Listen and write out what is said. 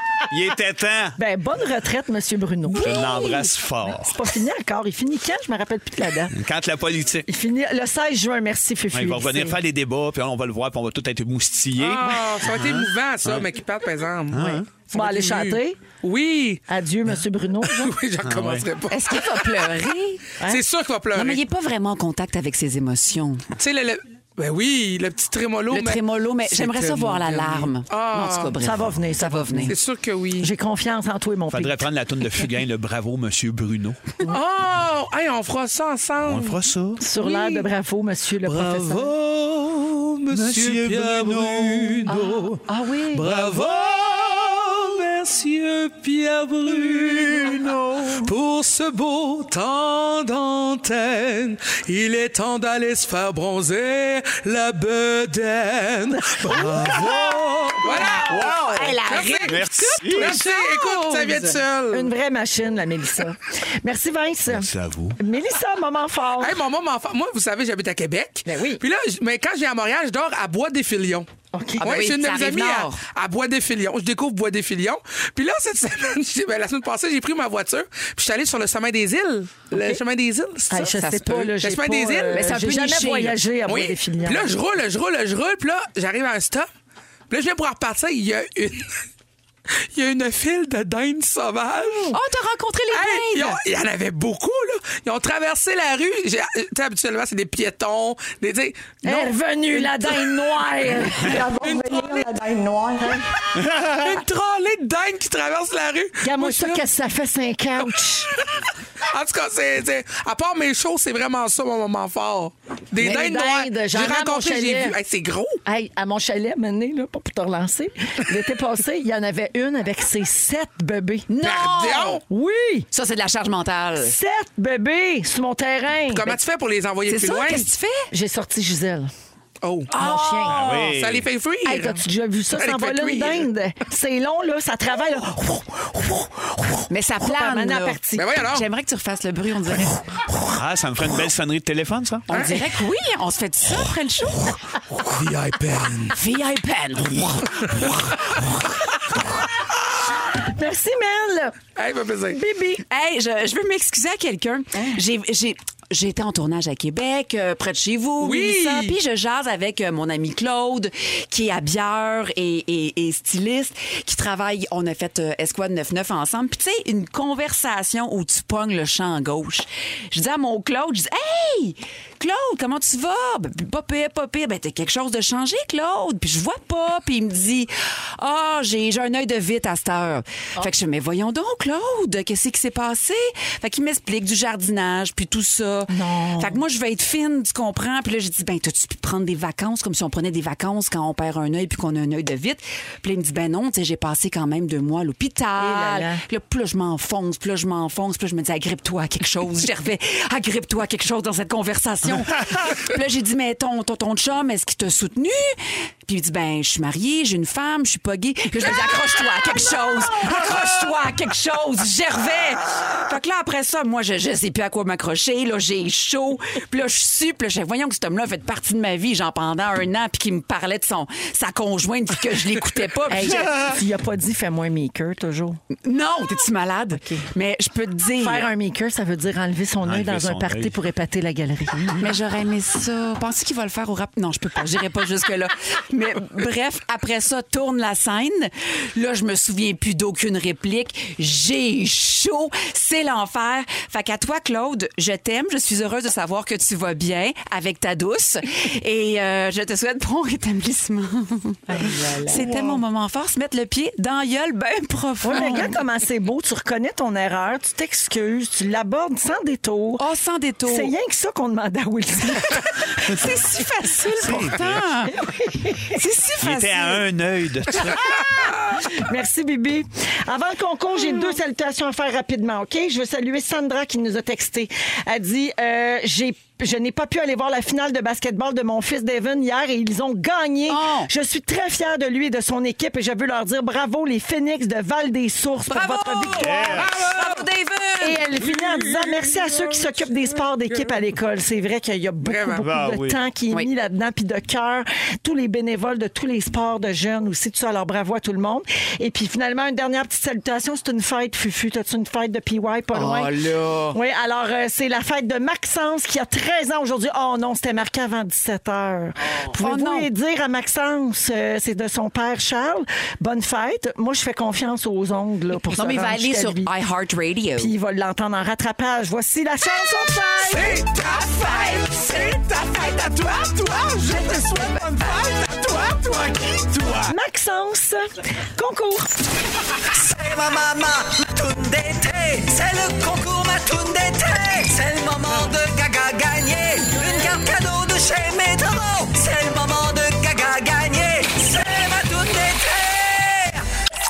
Il était temps. Ben, bonne retraite, Monsieur Bruno. Je l'embrasse fort. C'est pas fini encore. Il finit quand? Je me rappelle plus de la date. Quand la politique. Il finit le 16 juin. Merci, Fufu. Ouais, il va revenir C'est- faire les débats, puis on va le voir, puis on va tout être moustillés. Ah, hein? ça a été émouvant, ça, mais qui partent, par exemple. Ouais. Ça On va m'a aller ému. chanter. Oui. Adieu, Monsieur Bruno. Oui, j'en commencerai pas. Est-ce qu'il va pleurer? C'est sûr qu'il va pleurer. Non, mais il n'est pas vraiment en contact avec ses émotions. Tu sais, le, le- Ben oui, le petit trémolo. le trémolo, mais j'aimerais ça voir la larme. Ah. En tout cas, bref. Ça va venir, ça va venir. C'est sûr que oui. J'ai confiance en toi, mon Faudrait père. prendre la toune de Fugain, le bravo, Monsieur Bruno. Oh! Hey, on fera ça ensemble. On fera ça. Sur l'air de bravo, Monsieur le professeur. Bravo, Oh, Monsieur Pierre Bruno. Ah oui. Bravo, Monsieur Pierre Bruno. Pour ce beau temps d'antenne, il est temps d'aller se faire bronzer la bedaine. Bravo! voilà! Elle a ri. Merci. Merci! Écoute, ça vient de seul. Une vraie machine, la Mélissa. Merci, Vince. Merci à vous. Mélissa, moment fort. Hey, mon moment enfant, moi, vous savez, j'habite à Québec. Ben oui. Puis là, je- mais quand j'ai à Montréal, je dors à Bois des Filions. OK. Ah ben Ouais, oui, c'est une de ça mes arrive amies nord. à, à Bois des Filions. Je découvre Bois des Filions. Puis là, cette semaine, j'ai- ben, la semaine passée, j'ai pris ma voiture. Puis je suis allée sur le chemin des îles. Le chemin des îles, c'est Hey, Ah, je ça? sais se pas, peut. là, j'ai Le pas, euh, chemin des îles? Mais c'est un j'ai peu jamais niché, là. voyagé à bois Oui. des filières. Puis là, je roule, je roule, je roule. Puis là, j'arrive à un stop. Puis là, je viens pour repartir. Il y a une. Il y a une file de dindes sauvages. Oh, t'as rencontré Hey, les ils dindes! ont- Il y en avait beaucoup, là. Ils ont traversé la rue. J'ai- euh, tu sais, habituellement, c'est des piétons. Des, tu sais, Elle est revenue, la dinde noire. une, trollée, Euh. une trollée de dindes qui traverse la rue. Regarde-moi Moi, je suis ça, là. qu'est-ce que ça fait, c'est un couch. En tout cas, c'est, c'est- à part mes shows, c'est vraiment ça mon moment fort. Des Mais les dindes noires. dindes, j'en J'ai ai à mon rencontré, j'ai chalet. vu. Hey, c'est gros. Hey, à mon chalet, mené, là, pas pour te relancer, l'été passé, il y en avait une avec ses sept bébés. Non! Pardon? Oui! Ça, c'est de la charge mentale. Sept bébés sur mon terrain. Comment tu fais pour les envoyer C'est plus ça? loin? Qu'est-ce que tu fais? J'ai sorti Gisèle, Oh. mon chien. oui. Ça les fait fuir. Ah. Hey, t'as-tu déjà vu Ça ça? Ça les fait envole une cuire. dinde. C'est long, là, ça travaille. là. Mais ça Par plane. maintenant, là. parti. Ben voyons Hein? alors. J'aimerais que tu refasses le bruit, on dirait. Ah, ça me ferait une belle sonnerie de téléphone, ça. On dirait que oui, on se fait du ça après le show. VIPN. Merci, Mel. Hey, fait plaisir. Bibi. Hey, je, je veux m'excuser à quelqu'un. J'ai- j'ai- J'étais en tournage à Québec, euh, près de chez vous, Oui. Mélissa, puis je jase avec euh, mon ami Claude, qui est habilleur et, et- et styliste, qui travaille, on a fait euh, Esquad 99 ensemble, puis tu sais, une conversation où tu pognes le champ gauche. Je dis à mon Claude, je dis « Hey, Claude, comment tu vas? Ben, puis pas pire, pas pire. Ben, t'as quelque chose de changé, Claude. Puis je vois pas. Puis il me dit, ah, j'ai j'ai un œil de vite à cette heure. Ah. Fait que je dis, mais voyons donc, Claude, qu'est-ce qui s'est passé? Fait qu'il m'explique du jardinage, puis tout ça. Fait que moi, je vais être fine, tu comprends? Puis là, j'ai dit, ben, t'as-tu pu prendre des vacances comme si on prenait des vacances quand on perd un œil puis qu'on a un œil de vite? Puis là, il me dit, ben non, tu sais, j'ai passé quand même deux mois à Eh là l'hôpital. là. Puis là, plus là, je m'enfonce, plus là, je m'enfonce, plus là, je me dis, agrippe-toi à quelque chose, Gervais, agrippe-toi à quelque chose dans cette conversation. Puis là, j'ai dit, mais ton, ton, ton chum, est-ce qu'il t'a soutenu? Puis il dit, ben, je suis mariée, j'ai une femme, je suis pas gay. Puis là, je me dis, accroche-toi à quelque chose, accroche-toi à quelque chose, Gervais. Fait que là, après ça, moi, je, je sais plus à quoi m'accrocher, là, j'ai chaud. Puis là, je suis, puis là, je fais, voyons que cet homme-là a fait partie de ma vie, genre, pendant un an, puis qu'il me parlait de son, sa conjointe, puis que je l'écoutais pas. Puis Hey, je- tu y as pas dit fais-moi un maker, toujours. Non, t'es-tu malade? Mais je peux te dire. Faire un maker, ça veut dire enlever son œil Enlever dans un son party œil. pour épater la galerie. Mais j'aurais aimé ça. Pensez qu'il va le faire au rap. Non, je peux pas. J'irai pas jusque-là. Mais bref, après ça, tourne la scène. Là, je me souviens plus d'aucune réplique. J'ai chaud. C'est l'enfer. Fait qu'à toi, Claude, je t'aime. Je suis heureuse de savoir que tu vas bien avec ta douce. Et euh, je te souhaite bon rétablissement. C'était mon moment fort. Se mettre le pied dans la gueule ben profond. Oui, mais regarde comment c'est beau. Tu reconnais ton erreur, tu t'excuses, tu l'abordes sans détour. Oh, sans détour. C'est rien que ça qu'on demande à Will Smith. C'est si facile pourtant. C'est si Il facile. était à un œil de ça. Merci, Bibi. Avant le concours, j'ai deux salutations à faire rapidement, OK? Je veux saluer Sandra qui nous a texté. Elle dit euh, J'ai je n'ai pas pu aller voir la finale de basketball de mon fils Devin hier et ils ont gagné. Oh! Je suis très fière de lui et de son équipe et je veux leur dire bravo les Phoenix de Val des Sources Bravo! pour votre victoire. Bravo, David! Et elle finit en disant merci à ceux qui s'occupent des sports d'équipe à l'école. C'est vrai qu'il y a beaucoup, Vraiment. beaucoup Ah de oui. temps qui est Oui. mis là-dedans, puis de cœur. Tous les bénévoles de tous les sports de jeunes aussi, tout ça. Alors bravo à tout le monde. Et puis finalement, une dernière petite salutation. C'est une fête, Fufu. T'as-tu une fête de PY pas loin? là! Oui, alors euh, c'est la fête de Maxence qui a 13 ans aujourd'hui. Oh non, c'était marqué avant 17 heures. Pouvez-vous Oh non. lui dire à Maxence, euh, c'est de son père Charles, bonne fête. Moi, je fais confiance aux ongles là, pour Non, se mais il va rendre aller jusqu'à sur lui. iHeartRadio. Puis il va l'entendre en rattrapage. Voici la chanson de fête! C'est ta fête, c'est ta fête à toi, toi. Je te souhaite bonne fête à toi, toi qui, toi. Ah. Maxence, concours. C'est ma maman, ma toune d'été. C'est le concours, ma toune d'été. C'est le moment de Gaga gagner. Une carte cadeau de chez Métro. C'est le moment de Gaga gagner. C'est ma toune d'été.